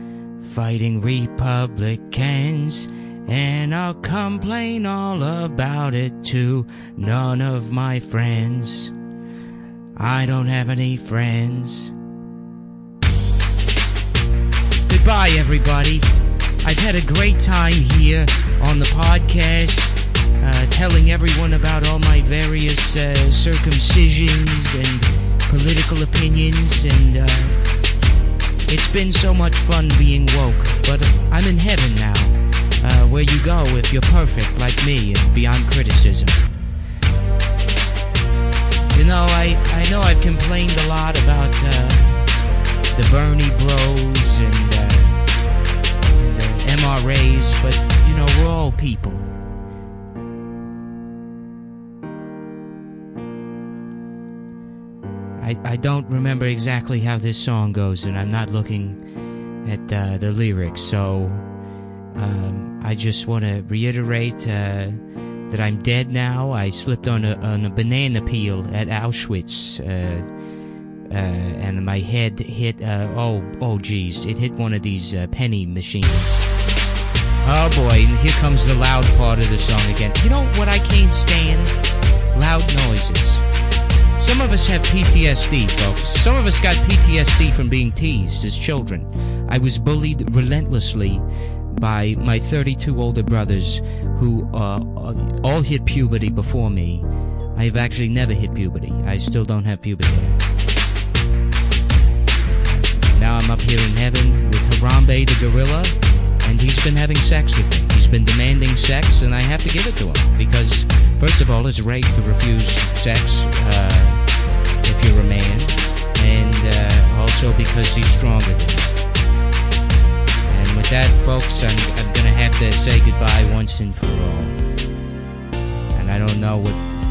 fighting Republicans and I'll complain all about it to none of my friends. I don't have any friends. Goodbye, everybody. I've had a great time here on the podcast, uh, telling everyone about all my various uh, circumcisions and political opinions, and uh, it's been so much fun being woke. But I'm in heaven now, uh, where you go if you're perfect like me and beyond criticism. You know, I, I know I've complained a lot about uh, the Bernie bros and, uh, and uh, the MRAs, but, you know, we're all people. I, I don't remember exactly how this song goes, and I'm not looking at uh, the lyrics, so um, I just want to reiterate. Uh, that I'm dead now. I slipped on a, on a banana peel at Auschwitz, uh, uh, and my head hit. Uh, oh, oh, geez, it hit one of these uh, penny machines. Oh boy, and here comes the loud part of the song again. You know what I can't stand? Loud noises. Some of us have PTSD, folks. Some of us got PTSD from being teased as children. I was bullied relentlessly by my 32 older brothers who uh, uh, all hit puberty before me. I've actually never hit puberty. I still don't have puberty. Now I'm up here in heaven with Harambe the gorilla, and he's been having sex with me. He's been demanding sex, and I have to give it to him because, first of all, it's rape to refuse sex uh, if you're a man, and uh, also because he's stronger than me. And with that, folks, I'm, I'm going to have to say goodbye once and for all. And I don't know what.